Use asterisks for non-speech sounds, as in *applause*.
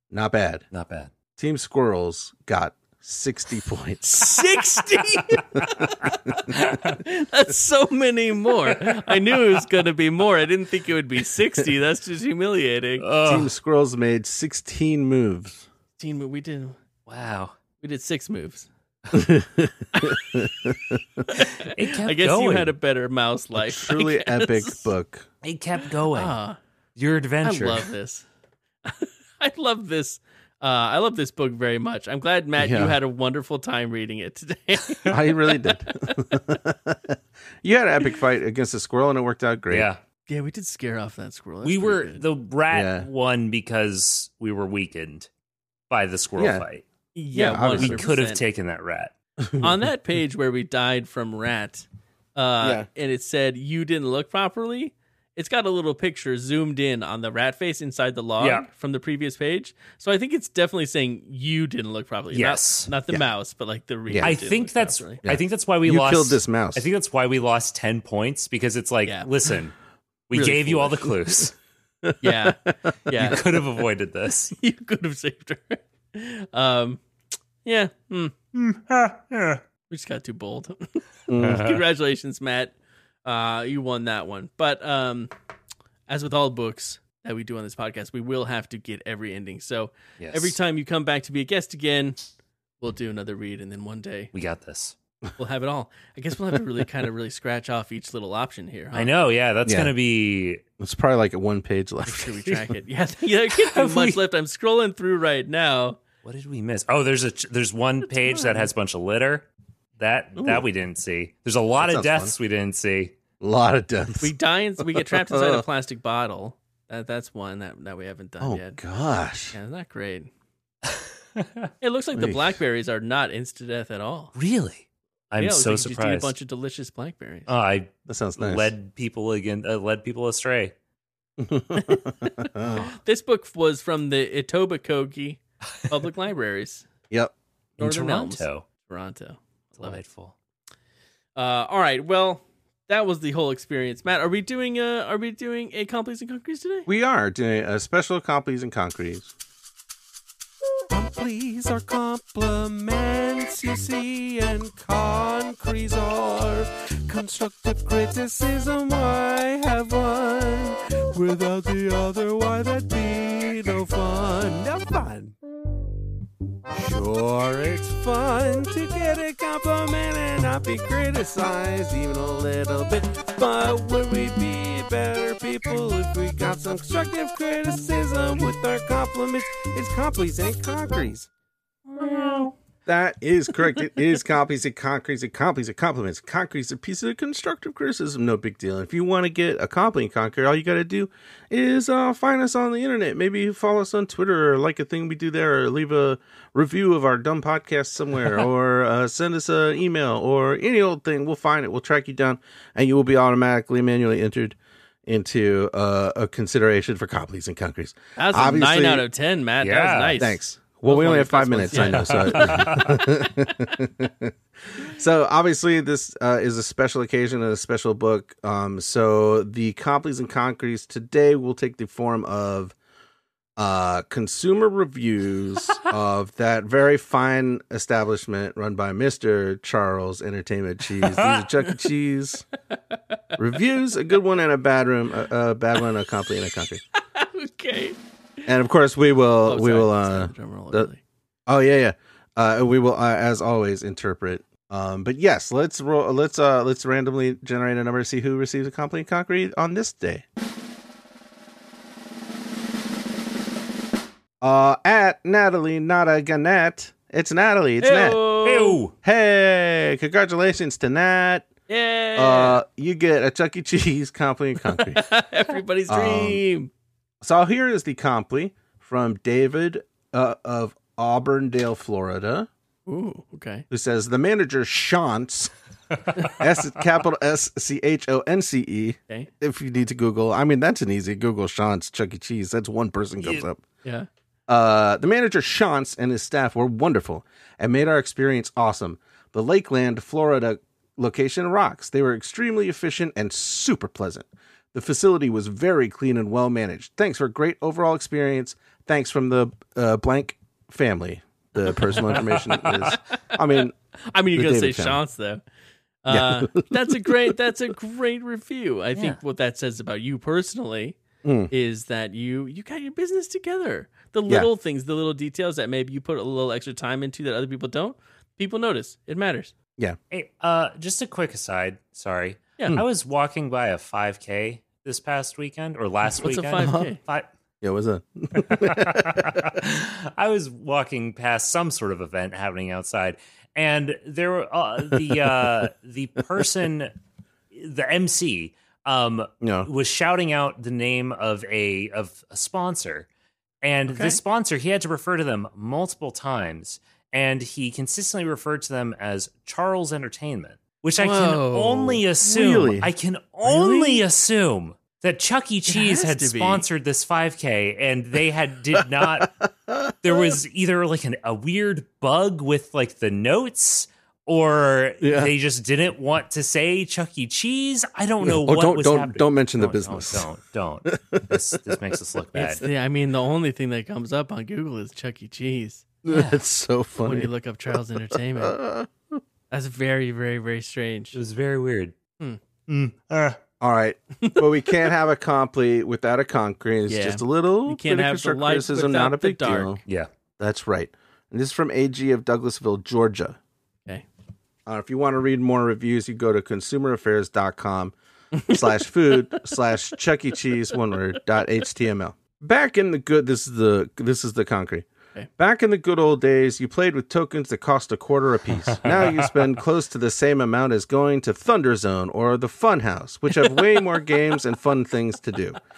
not bad. not bad Team Squirrels got sixty points. 60 *laughs* that's so many more i knew it was going to be more i didn't think it would be 60 that's just humiliating Team Squirrels made sixteen moves. Team, we did wow we did six moves *laughs* it kept i guess going you had a better mouse life I Truly guess. epic book. it kept going Ah, your i *laughs* adventure love this i love this Uh, I love this book very much. I'm glad, Matt, you Yeah. had a wonderful time reading it today. I really did. *laughs* you had an epic fight against a squirrel, and it worked out great. *laughs* Yeah. *laughs* yeah, we did scare off that squirrel. That's we pretty were good. the rat Yeah. won because we were weakened by the squirrel Yeah. fight. yeah, yeah, obviously. We could have 100%. taken that rat. on that page where we died from rat, uh, and it said you didn't look properly. It's got a little picture zoomed in on the rat face inside the log Yeah. from the previous page. So I think it's definitely saying you didn't look properly. Not- Yes. not, the mouse, but like the reader. Yeah. I didn't think look that's properly. Yeah. I think that's why we you lost killed this mouse. I think that's why we lost 10 points because it's like, Yeah. *laughs* listen, we Really gave you all *laughs* the clues. *laughs* yeah, yeah. *laughs* You could have avoided this. you could have saved her. *laughs* Um, yeah, hmm. we just got too bold. Mm. Uh-huh. *laughs* *laughs* Congratulations, Matt. Uh, you won that one. But um, as with all books that we do on this podcast, we will have to get every ending. So Yes. every time you come back to be a guest again, we'll do another read, and then one day we got this. we'll have it all. I guess we'll have to really kind of really scratch off each little option here. huh? I know, yeah, that's Yeah. going to be it's probably like a one page Make left. sure *laughs* we track it. *laughs* Yeah, *laughs* there can't be Have much we- left. I'm scrolling through right now. What did we miss? Oh, there's a there's one page that has a bunch of litter. That that we didn't see. There's a lot That sounds of fun. deaths we *laughs* didn't see. a lot of deaths. We die. In, we get trapped inside *laughs* a plastic bottle. That, that's one that, that we haven't done oh yet. gosh. Yeah, not great. it looks like the Eesh. blackberries are not insta death at all. Really? I'm Yeah, it looks like so you Just eat a surprised. bunch of delicious blackberries. oh, I That sounds nice. led *laughs* people again uh, led people astray. *gasps* this book was from the Etobicoke Public Libraries, *laughs* yep. In Northern Toronto. Elms, Toronto. Love it. Delightful. Uh, all right. Well, that was the whole experience. Matt, are we doing a are we doing a complex and concretes today? We are doing a special complies and concretes. Complies are compliments, you see, and concretes are constructive criticism. I have one. Without the other, why that'd be no fun. No fun. Sure, it's fun to get a compliment and not be criticized even a little bit. But would we be better people if we got some constructive criticism with our compliments? It's complies and concretes. That is correct. It is complies and concretes and complies and compliments. Concretes are pieces of constructive criticism. No big deal. If you want to get a compliment and concrete, all you got to do is uh, find us on the internet. Maybe follow us on Twitter or like a thing we do there or leave a review of our dumb podcast somewhere or uh, send us an email or any old thing. We'll find it. We'll track you down and you will be automatically manually entered into uh, a consideration for complies and concretes. That's a nine Obviously- out of ten, Matt. that Yeah. was nice. Thanks. Well, we one only of have the five first minutes, I know. ones, So, *laughs* so obviously, this uh, is a special occasion and a special book. Um, so, the Compleys and Concretes today will take the form of uh, consumer *laughs* reviews of that very fine establishment run by Mr. Charles Entertainment Cheese. These are Chuck *laughs* E. Cheese reviews, a good one and a bad room, a, a bad one, a complete and a concrete. *laughs* okay. And of course, we will, Oh, we sorry. will, Sorry, uh, the drum roll the- early. Oh yeah, yeah. Uh, we will, uh, as always, interpret. Um, but yes, let's roll. Let's uh, let's randomly generate a number to see who receives a complete concrete on this day. Uh, at Natalie, not a Gannett. It's Natalie. It's Nat. Ayo. Ew. Hey, congratulations to Nat. Yeah. Uh, you get a Chuck E. Cheese complete concrete. *laughs* Everybody's um, dream. So here is the compli from David uh, of Auburndale, Florida. Ooh, okay. who says the manager Shantz, *laughs* S capital S C H O N C E. Okay. If you need to Google, I mean that's an easy Google Shantz Chuck E. Cheese. That's one person comes up. Yeah. Uh, the manager Shantz and his staff were wonderful and made our experience awesome. The Lakeland, Florida location rocks. They were extremely efficient and super pleasant. The facility was very clean and well managed. Thanks for a great overall experience. Thanks from the uh, blank family. The personal information is, I mean, *laughs* I mean, you're The gonna say David Channel. Shantz though. Uh, *laughs* that's a great. That's a great review. I think what that says about you personally is that you you got your business together. The Hmm. Yeah. little things, the little details that maybe you put a little extra time into that other people don't. People notice. It matters. Hey, uh, just a quick aside. Sorry. Yeah. I was walking by a 5K this past weekend or last What's a weekend. Uh-huh. 5K? Fi- Yeah, what's that? *laughs* I was walking past some sort of event happening outside, and there were uh, the uh, the person, the MC, um, No. was shouting out the name of a of a sponsor, and this sponsor he had to refer to them multiple times, and he consistently referred to them as Charles Entertainment, which I can Whoa. only assume. Really? I can only assume that Chuck E. Cheese has had to be. sponsored this 5K, and they had *laughs* did not. there was either like an, a weird bug with like the notes. Or Yeah. they just didn't want to say Chuck E. Cheese. I don't know Oh, what don't- was don't- happening. don't mention the Don't- business. *laughs* Don't don't. don't. this this makes us look It's bad. the, I mean, the only thing that comes up on Google is Chuck E. Cheese That's so when funny. Uh, you look up Charles *laughs* Entertainment. That's very, very, very strange. It was very weird. Hmm. Mm, uh, All right, but we can't have a complete without a concrete. It's Yeah. just a little You can't have critical the light criticism, without not a the big dark. deal. yeah. That's right. And this is from AG of Douglasville, Georgia. Okay. Uh, if you want to read more reviews, you go to consumeraffairs.com *laughs* slash food slash Chuck E. Cheese one word dot HTML. Back in the good this is the this is the concrete. Okay. Back in the good old days, you played with tokens that cost a quarter *laughs* apiece. now you spend close to the same amount as going to Thunder Zone or the Fun House, which have way more games and fun things to do.